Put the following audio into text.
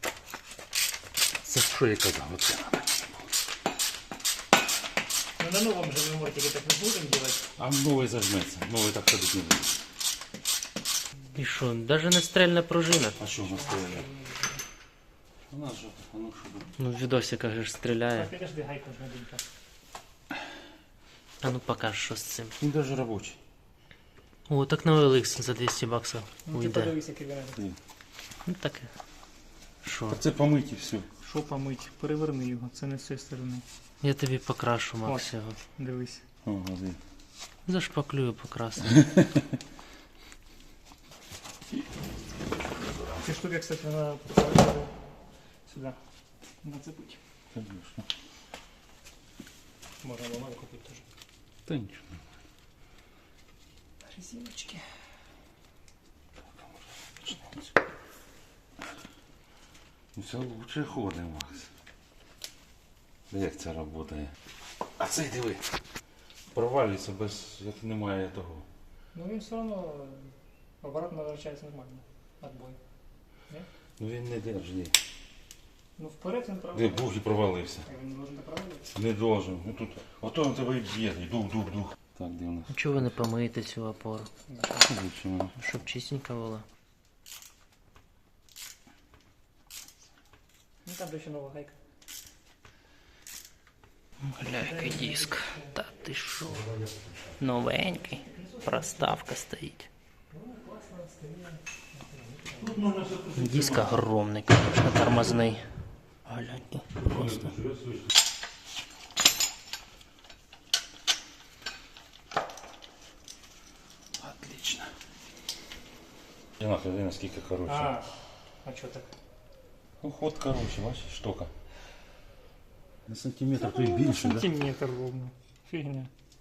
Це що я казав, оце треба. Ну, на новом же ремонтике так не будем делать. А новий зажметься, новий так ходить не буде. І що, навіть не стрельна пружина. А що в нас? Вона ж, а ну що буде? Ну, в відосиках же ж стріляє. Подожди, гайку ж. А ну покаж, що з цим. Він навіть робочий. О, так на OLX за 200 баксів Ну, ти уйде. подивись, який варіант. Ну таке. Що? Це помить і все. Що помить? Переверни його, це не з цієї сторони. Я тобі покрашу, Макс, Ось. його. Дивись. О, один. Зашпаклюю покрасу. Ці штуки, кстати, вона поставити сюди. Нацепить. Конечно. Можна ломати купити теж. Та нічого. Резиночки. Ну це лучше ходить, Макс. Як це працює? А цей диви. Провалюється без. як немає того. Ну він все одно обратно вращається нормально. Отбой. Ну він не держить. Ну вперед він Де правий. бух і провалився. А Він не должен так провалюватися. Не должен. Ну тут. Ото він тебе і б'є. Дух, дух, дух. Так, де у нас? Чого ви не помиєте цю опору? Воно. Щоб чистенько було. Ну там ще нова гайка. Гля, диск. Та ти що? Новенький. Проставка стоїть. Диск огромний, конечно, тормозний. Глянь, просто. Я нахрен на наскільки короче. А, а что так? Ну ход короче, бачиш, штука. На сантиметр то і ну, більше, да? Сантиметр ровно. Фигня.